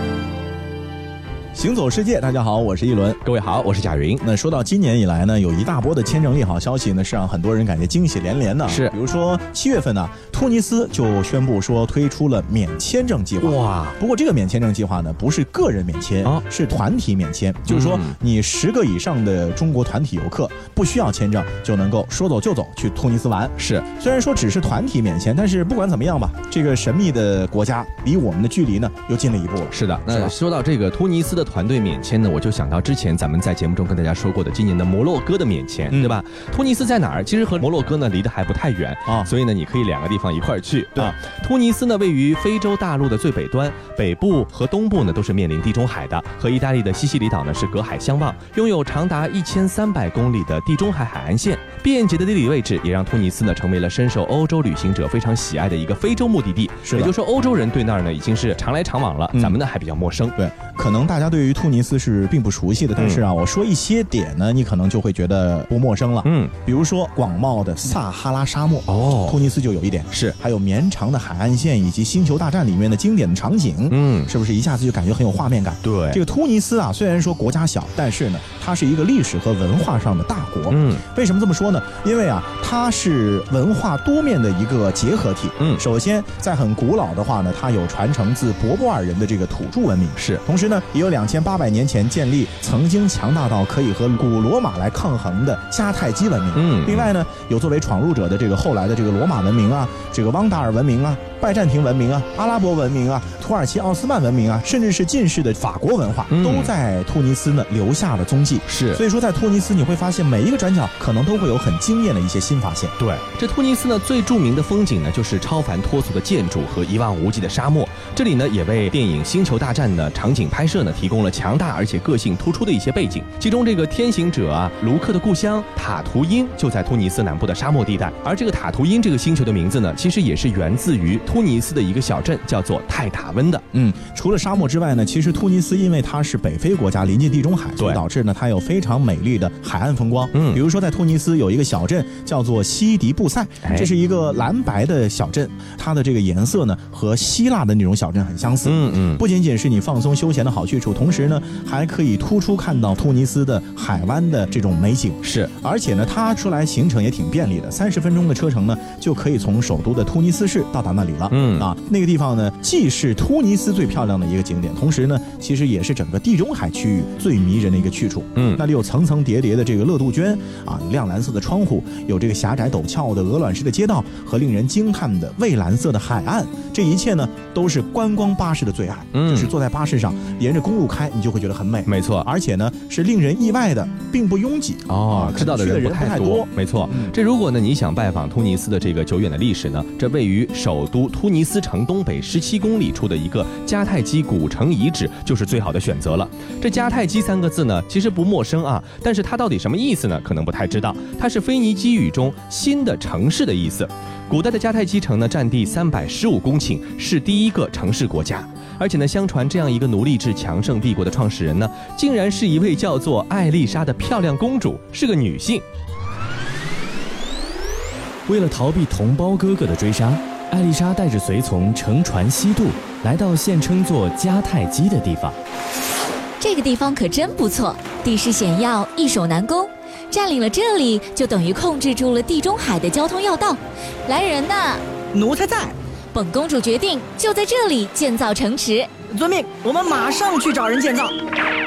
行走世界，大家好，我是一轮。各位好，我是贾云。那说到今年以来呢，有一大波的签证利好消息呢，是让很多人感觉惊喜连连的。是比如说七月份呢，突尼斯就宣布说推出了免签证计划。哇，不过这个免签证计划呢，不是个人免签，啊是团体免签，就是说嗯你十个以上的中国团体游客不需要签证就能够说走就走去突尼斯玩。是虽然说只是团体免签，但是不管怎么样吧，这个神秘的国家离我们的距离呢又近了一步了。是的，啊是吧那说到这个突尼斯的团队免签呢，我就想到之前咱们在节目中跟大家说过的今年的摩洛哥的免签，嗯对吧？突尼斯在哪儿？其实和摩洛哥呢离得还不太远啊所以呢你可以两个地方一块儿去。对啊，突尼斯呢位于非洲大陆的最北端，北部和东部呢都是面临地中海的，和意大利的西西里岛呢是隔海相望，拥有长达一千三百公里的地中海海岸线。便捷的地理位置也让突尼斯呢成为了深受欧洲旅行者非常喜爱的一个非洲目的地。是的也就是说欧洲人对那儿呢已经是常来常往了，嗯咱们呢还比较陌生。对，可能大家对于突尼斯是并不熟悉的，但是啊，我说一些点呢，你可能就会觉得不陌生了。嗯，比如说广袤的撒哈拉沙漠，哦突尼斯就有一点，是，还有绵长的海岸线以及《星球大战》里面的经典的场景，嗯，是不是一下子就感觉很有画面感？对这个突尼斯啊，虽然说国家小，但是呢，它是一个历史和文化上的大国。嗯，为什么这么说呢？因为啊，它是文化多面的一个结合体。嗯首先，在很古老的话呢，它有传承自博博尔人的这个土著文明。是同时呢，也有两千八百年前建立、曾经强大到可以和古罗马来抗衡的迦太基文明。嗯另外呢，有作为闯入者的这个后来的这个罗马文明啊，这个汪达尔文明啊，拜占庭文明啊，阿拉伯文明啊，土耳其奥斯曼文明啊，甚至是近世的法国文化，嗯都在突尼斯呢留下了踪迹。是所以说，在突尼斯你会发现每一个转角可能都会有很惊艳的一些新发现。对，这突尼斯呢最著名的风景呢，就是超凡脱俗的建筑和一望无际的沙漠。这里呢也为电影《星球大战》的场景拍摄呢提供了强大而且个性突出的一些背景。其中这个天行者啊，卢克的故乡塔图因就在突尼斯南部的沙漠地带。而这个塔图因这个星球的名字呢，其实也是源自于突尼斯的一个小镇，叫做泰塔温的。嗯，除了沙漠之外呢，其实突尼斯因为它是北非国家，临近地中海，所以导致呢它有非常美丽的海岸风光。嗯比如说在突尼斯有一个小镇叫做西迪布塞哎，这是一个蓝白的小镇，它的这个颜色呢和希腊的那种小镇很相似。嗯嗯，不仅仅是你放松休闲的好去处，同时呢，还可以突出看到突尼斯的海湾的这种美景。是。而且呢，它出来行程也挺便利的，三十分钟的车程呢，就可以从首都的突尼斯市到达那里了。嗯啊，那个地方呢，既是突尼斯最漂亮的一个景点，同时呢，其实也是整个地中海区域最迷人的一个去处。嗯那里有层层叠叠的这个乐杜鹃啊，亮蓝色的窗户，有这个狭窄陡峭的鹅卵石的街道和令人惊叹的蔚蓝色的海岸，这一切呢，都是观光巴士的最爱。嗯就是坐在巴士上，沿着公路开，你就会觉得很美。没错，而且呢，是令人意外的，并不拥挤哦，啊知道的可能去的人人不不太太多多，没错嗯。这如果呢你想拜访突尼斯的这个久远的历史呢，这位于首都突尼斯城东北十七公里处的一个迦太基古城遗址，就是最好的选择了。这迦太基三个字呢，其实不陌生啊，但是它到底什么意思呢？可能不太知道。它是腓尼基语中新的城市的意思。古代的迦太基城呢，占地三百十五公顷，是第一个城市国家。而且呢，相传这样一个奴隶制强盛帝国的创始人呢，竟然是一位叫做艾丽莎的漂亮公主，是个女性。为了逃避同胞哥哥的追杀，艾丽莎带着随从乘船西渡，来到现称作迦太基的地方。这个地方可真不错，地势险要，易守难攻。占领了这里，就等于控制住了地中海的交通要道。来人呐，奴才在，本公主决定就在这里建造城池。遵命，我们马上去找人建造。